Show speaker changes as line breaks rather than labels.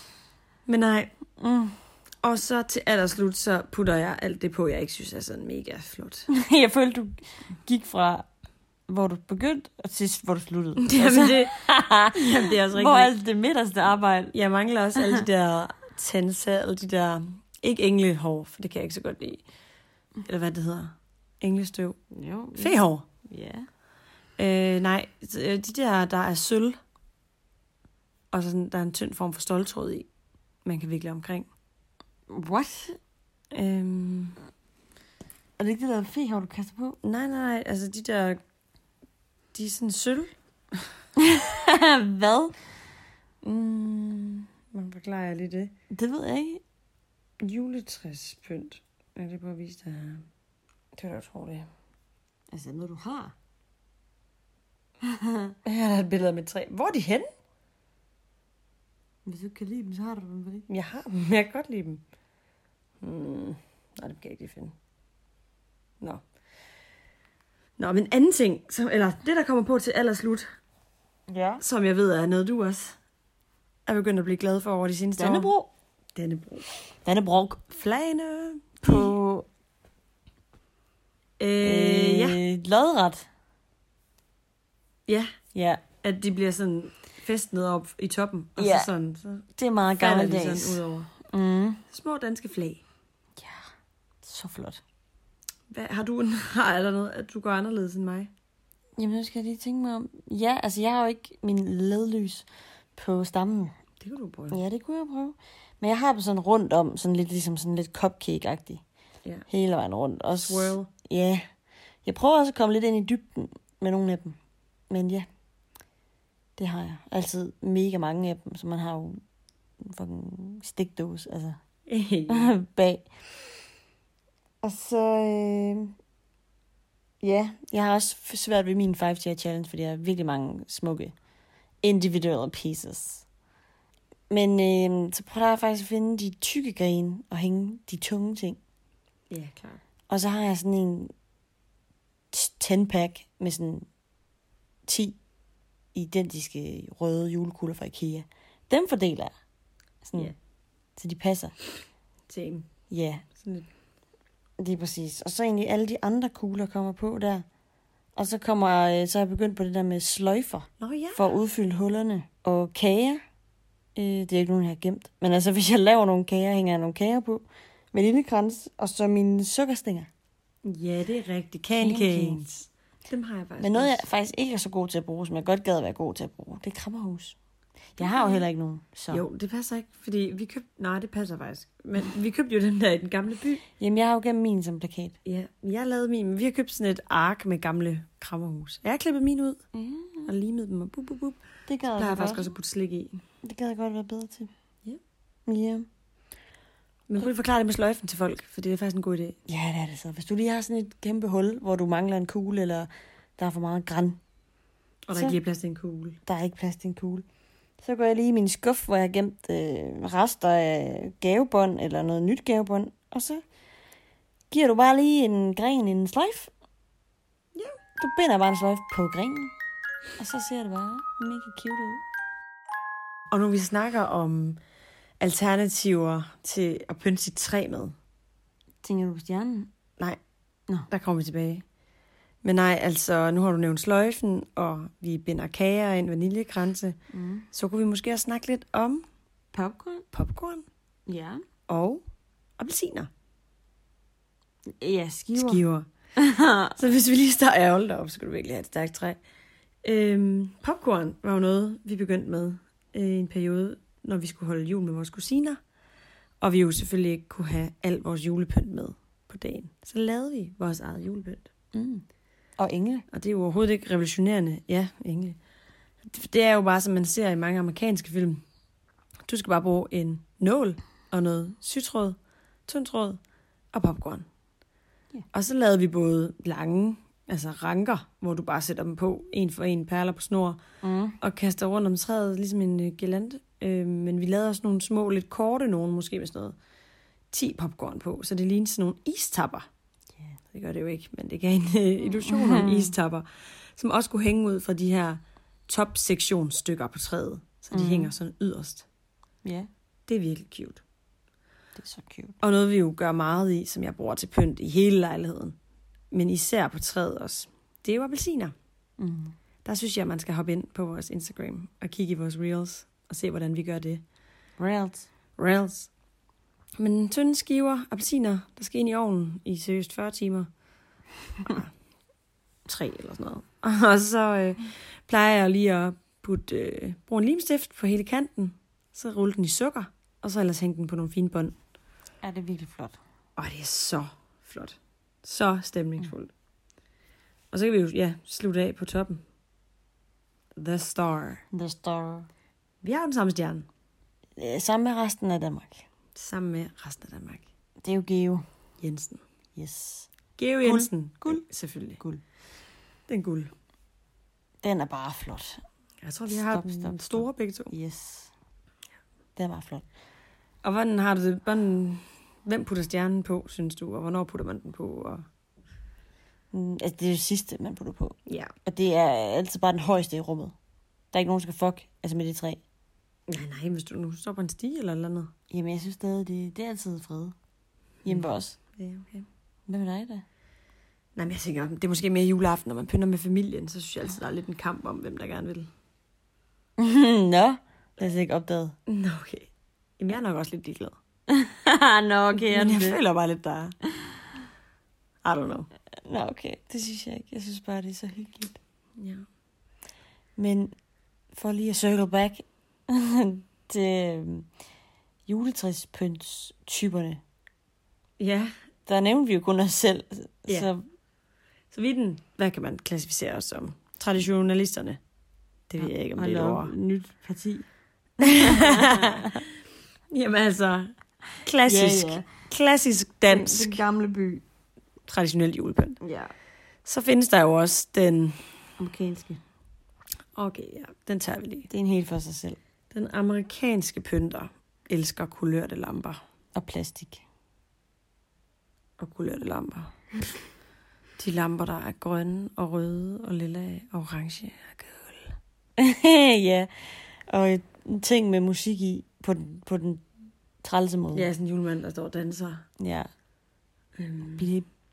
Men nej,
Mm.
og så til allerslut, så putter jeg alt det på, jeg ikke synes er sådan mega flot.
Jeg følte, du gik fra, hvor du begyndte, og til, hvor du sluttede. Altså,
Jamen det, jamen, det er altså også
hvor
rigtigt.
alt det midterste arbejde.
Jeg mangler også alle de der tanser, alle de der, ikke englehår, for det kan jeg ikke så godt lide. Eller hvad det hedder. Englestøv.
Jo.
Fehår.
Ja.
Øh, nej, øh, de der, der er sølv, og sådan, der er en tynd form for stoltråd i, man kan vikle omkring.
What?
Øhm,
Er det ikke det der fehår, du kaster på?
nej, nej, nej, altså de der, de er sådan sølv.
Hvad?
Mm, man forklarer jeg lige det.
Det ved jeg ikke.
Juletræspynt er det på at vise dig her. Det var da utroligt.
Altså, er det noget, du har?
Her er der et billede af mit træ. Hvor er de henne?
Hvis du ikke kan lide dem, så har du dem vel ikke?
Jeg har dem, jeg kan godt lide dem. Hmm. Nej, det kan jeg ikke lige finde. Nå. Nå, men en anden ting, som, eller det, der kommer på til allerslut,
Ja.
som jeg ved er noget, du også er begyndt at blive glad for over de seneste år.
Dannebro.
Dannebro.
Dannebro.
Flagene.
På
Øh,
øh,
ja.
lodret.
ja,
Ja,
at de bliver sådan festnet op i toppen, og
Ja.
så sådan, så
det er meget
falder de sådan
gammeldags.
ud over.
Mm.
Små danske flag.
Så flot.
Hvad, har du en har eller noget, at du går anderledes end mig?
Jamen, nu skal jeg lige tænke mig om... Ja, altså, jeg har jo ikke min ledlys på stammen.
Det kan du prøve.
Ja, det kunne jeg prøve. Men jeg har dem sådan rundt om, sådan lidt ligesom sådan lidt cupcake-agtig.
Ja.
Hele vejen rundt. Også,
Swirl.
Ja. Jeg prøver også at komme lidt ind i dybden med nogle af dem. Men ja, det har jeg. Altid mega mange af dem, så man har jo en fucking stikdose, altså bag. Og så, øh, ja, jeg har også f- svært ved min 5 tier challenge, fordi jeg har virkelig mange smukke individuelle pieces. Men øh, så prøver jeg faktisk at finde de tykke grene og hænge de tunge ting.
ja, klart.
Og så har jeg sådan en 10-pack med sådan 10 identiske røde julekugler fra Ikea. Dem fordeler jeg. Sådan,
Ja.
Så de passer.
Til en
Ja. Yeah.
sådan lidt
Lige præcis. Og så egentlig alle de andre kugler kommer på der. Og så, kommer, øh, så er jeg begyndt på det der med sløjfer
Nå ja.
for at udfylde hullerne. Og kager. Øh, det er ikke nogen, jeg har gemt. Men altså, hvis jeg laver nogle kager, hænger jeg nogle kager på. Med lillekrans og så mine sukkerstænger.
Ja, det er rigtigt. Candy
Candy
canes. Dem har jeg faktisk
Men noget, jeg
også.
faktisk ikke er så god til at bruge, som jeg godt gad at være god til at bruge, det er krabberhus. Jeg har Mm. jo heller ikke nogen. Så.
Jo, det passer ikke, fordi vi købte... Nej, det passer faktisk. Men vi købte jo den der i den gamle by.
Jamen, jeg har jo gemt min som plakat.
Ja, jeg lavede min, men vi har købt sådan et ark med gamle krammerhus. Jeg har klippet mine ud
Mm,
og limet dem og bup, bup, bup.
det gad
Der har
jeg
jeg
godt.
faktisk også puttet slik i.
Det gad jeg godt være bedre til.
Ja.
Ja.
Men prøv lige at forklare det med sløjfen til folk, for det er faktisk en god idé.
Ja, det er det så. Hvis du lige har sådan et kæmpe hul, hvor du mangler en kugle, eller der er for meget græn,
Og der
Så-
er ikke lige plads til en kugle.
der er ikke plads til en kugle, så går jeg lige i min skuff, hvor jeg har gemt øh, rester af gavebånd, eller noget nyt gavebånd, og så giver du bare lige en gren en sløjf.
Ja.
Du binder bare en sløjf på grenen, og så ser det bare mega cute ud.
Og nu vi snakker om alternativer til at pynte sit træ med,
Tænker du på stjernen?
Nej.
Nå.
Der kommer vi tilbage. Men nej, altså, nu har du nævnt sløjfen, og vi binder kager ind, vaniljekranse.
Mm.
Så kunne vi måske også snakke lidt om
Popcorn?
popcorn
Ja.
og appelsiner.
Ja, skiver.
Skiver. så hvis vi lige starter ærgerligt op, så kan du virkelig have et stærkt træ. Øhm, popcorn var jo noget, vi begyndte med øh, i en periode, når vi skulle holde jul med vores kusiner. Og vi jo selvfølgelig ikke kunne have alt vores julepynt med på dagen. Så lavede vi vores eget julepynt.
Mm. Og engle.
Og det er jo overhovedet ikke revolutionerende. Ja, engle. Det er jo bare, som man ser i mange amerikanske film. Du skal bare bruge en nål og noget sytråd, tyndtråd og popcorn.
Ja.
Og så lavede vi både lange, altså ranker, hvor du bare sætter dem på, en for en, perler på snor,
Mm.
og kaster rundt om træet, ligesom en øh, gelande. Øh, men vi lavede også nogle små, lidt korte nogen, måske med sådan noget 10 popcorn på, så det lignede sådan nogle istapper.
Ja.
Det gør det jo ikke, men det gav en øh, illusion om istapper, som også kunne hænge ud fra de her top-sektionsstykker på træet, så de
Mhm.
hænger sådan yderst.
Ja,
Det er virkelig cute.
det er så cute.
Og noget, vi jo gør meget i, som jeg bruger til pynt i hele lejligheden, men især på træet også, det er jo appelsiner.
Mm.
Der synes jeg, man skal hoppe ind på vores Instagram og kigge i vores reels og se, hvordan vi gør det.
Rails.
Reels. Men tynde skiver, appelsiner, der skal ind i ovnen i seriøst 40 timer. Ah, Tre eller sådan noget. Og så øh, plejer jeg lige at putte, øh, bruge en limstift på hele kanten, så rulle den i sukker, og så ellers hænge den på nogle fine bånd.
Ja, det er virkelig flot.
Og det er så flot. Så stemningsfuldt. Og så kan vi jo ja, slutte af på toppen. The Star.
The Star.
Vi har jo den samme stjerne,
Øh, Sammen med resten af Danmark.
sammen med resten af Danmark.
Det er jo Geo.
Jensen.
Yes.
Geo
Guld.
Jensen.
Guld.
Selvfølgelig.
Guld.
Den guld.
Den er bare flot.
Jeg tror, vi har
Stop,
den
stop, stop.
store begge to.
Yes. Den er bare flot.
Og hvordan har du det? Hvordan, hvem putter stjernen på, synes du? Og hvornår putter man den på? Og...
Mm, altså, det er det sidste, man putter på.
Ja.
Og det er altid bare den højeste i rummet. Der er ikke nogen, der skal fuck altså med de tre.
Nej, nej, hvis du nu står på en stige eller noget andet.
Jamen, jeg synes stadig, det, det er altid fred. Hjemme ved os.
Ja, okay.
Hvad med dig da?
Nej, men jeg tænker, det er måske mere juleaften, når man pynter med familien, så synes jeg altid, der er lidt en kamp om, hvem der gerne vil.
Nå, lad os ikke opdage.
Nå, okay. Jamen, jeg er nok også lidt ligeglad.
Nå, okay.
Men jeg føler bare lidt, der er... I don't know.
Nå, okay. Det synes jeg ikke. Jeg synes bare, det er så hyggeligt.
Ja.
Men for lige at circle back til øhm, juletræspyntstyperne.
Ja,
Der nævnte vi jo kun os selv.
Ja.
Så
så vi er den, hvad kan man klassificere os som? Traditionalisterne. Det ved jeg ikke, om det er et
Hold
ord.
op, Nyt parti.
Jamen altså, klassisk,
Ja, ja.
klassisk dansk
Den gamle by.
traditionel julepynt.
Ja.
Så findes der jo også den...
Amerikanske.
Okay, ja, den tager vi lige.
Det er en helt for sig selv.
Den amerikanske pynter elsker kulørte lamper
Og plastik.
og kulørte lamper. De lamper, der er grønne og røde og lilla og orange.
ja. Og en ting med musik i på den, på den trælse måde.
Ja, sådan en julemand, der står og danser.
ja.
Øhm,
Billy.